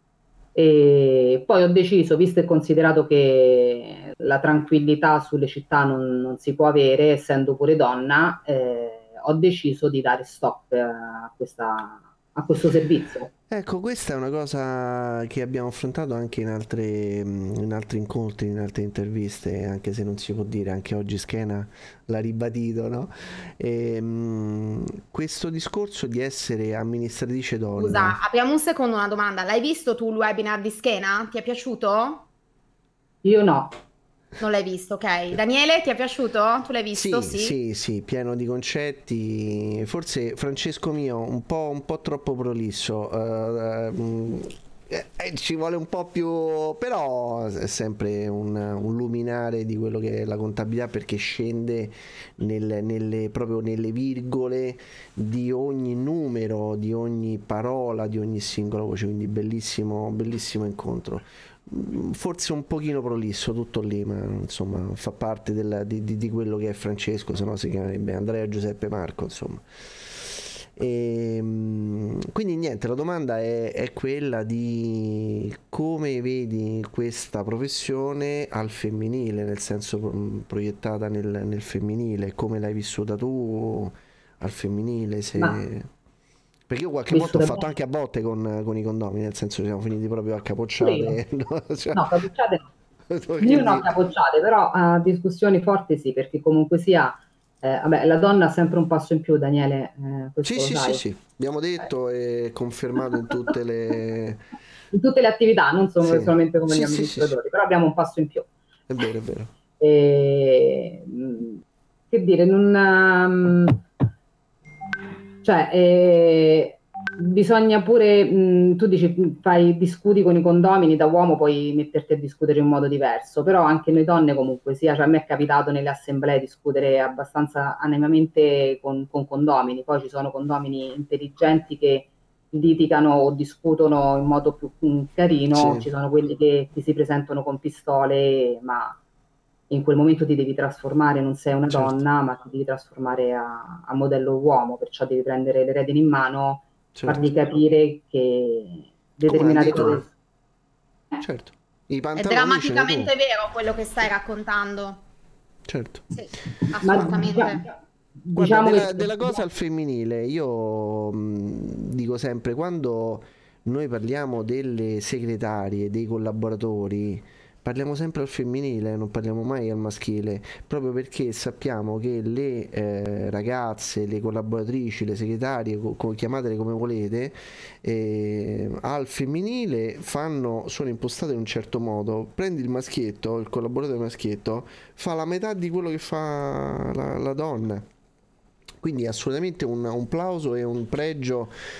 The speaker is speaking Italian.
E poi ho deciso, visto e considerato che la tranquillità sulle città non, non si può avere, essendo pure donna, eh, ho deciso di dare stop a questa a questo servizio. Ecco, questa è una cosa che abbiamo affrontato anche in, altre, in altri incontri, in altre interviste, anche se non si può dire, anche oggi Schena l'ha ribadito, no? E, ehm, mh, questo discorso di essere amministratrice donna... Scusa, apriamo un secondo una domanda. L'hai visto tu il webinar di Schena? Ti è piaciuto? Io no. Non l'hai visto, ok. Daniele, ti è piaciuto? Tu l'hai visto? Sì, sì, sì, sì pieno di concetti. Forse Francesco mio, un po', un po troppo prolisso. Uh, eh, ci vuole un po' più, però è sempre un, un, luminare di quello che è la contabilità perché scende nel, nelle, proprio nelle virgole di ogni numero, di ogni parola, di ogni singola voce. Quindi bellissimo, bellissimo incontro forse un pochino prolisso tutto lì ma insomma fa parte della, di, di, di, quello che è Francesco se no si chiamerebbe Andrea Giuseppe Marco insomma e, ehm, quindi niente, la domanda è, è, quella di come vedi questa professione al femminile, nel senso mm, proiettata nel, nel femminile, come l'hai vissuta tu al femminile? Se... Perché io qualche volta ho fatto anche a botte con, con, i condomi, nel senso che siamo finiti proprio a capocciate. No, cioè... no capocciate no. Io no capocciate, però uh, discussioni forti sì, perché comunque sia eh, vabbè, la donna ha sempre un passo in più, Daniele. Eh, sì, sì, sì, sì, abbiamo detto eh. e confermato in tutte le... in tutte le attività, non solo, sì. solamente come sì, gli amministratori, sì, però abbiamo un passo in più. È vero, è vero. E, mm, che dire, non... Um, cioè, eh, bisogna pure, mh, tu dici, fai, discuti con i condomini, da uomo puoi metterti a discutere in modo diverso, però anche noi donne comunque sia, cioè a me è capitato nelle assemblee discutere abbastanza animamente con, con condomini, poi ci sono condomini intelligenti che litigano o discutono in modo più mh, carino, sì. ci sono quelli che ti si presentano con pistole, ma in quel momento ti devi trasformare, non sei una certo. donna, ma ti devi trasformare a, a modello uomo, perciò devi prendere le redini in mano certo. fargli capire che determinate cose... Certo. È drammaticamente vero quello che stai raccontando. Certo. Sì, assolutamente. Ma, diciamo della, che... della, cosa al femminile, io mh, dico sempre, quando noi parliamo delle segretarie, dei collaboratori, parliamo sempre al femminile, non parliamo mai al maschile, proprio perché sappiamo che le eh, ragazze, le collaboratrici, le segretarie, co- chiamatele come volete, eh, al femminile fanno, sono impostate in un certo modo. Prendi il maschietto, il collaboratore maschietto, fa la metà di quello che fa la, la donna quindi assolutamente un, un plauso e un pregio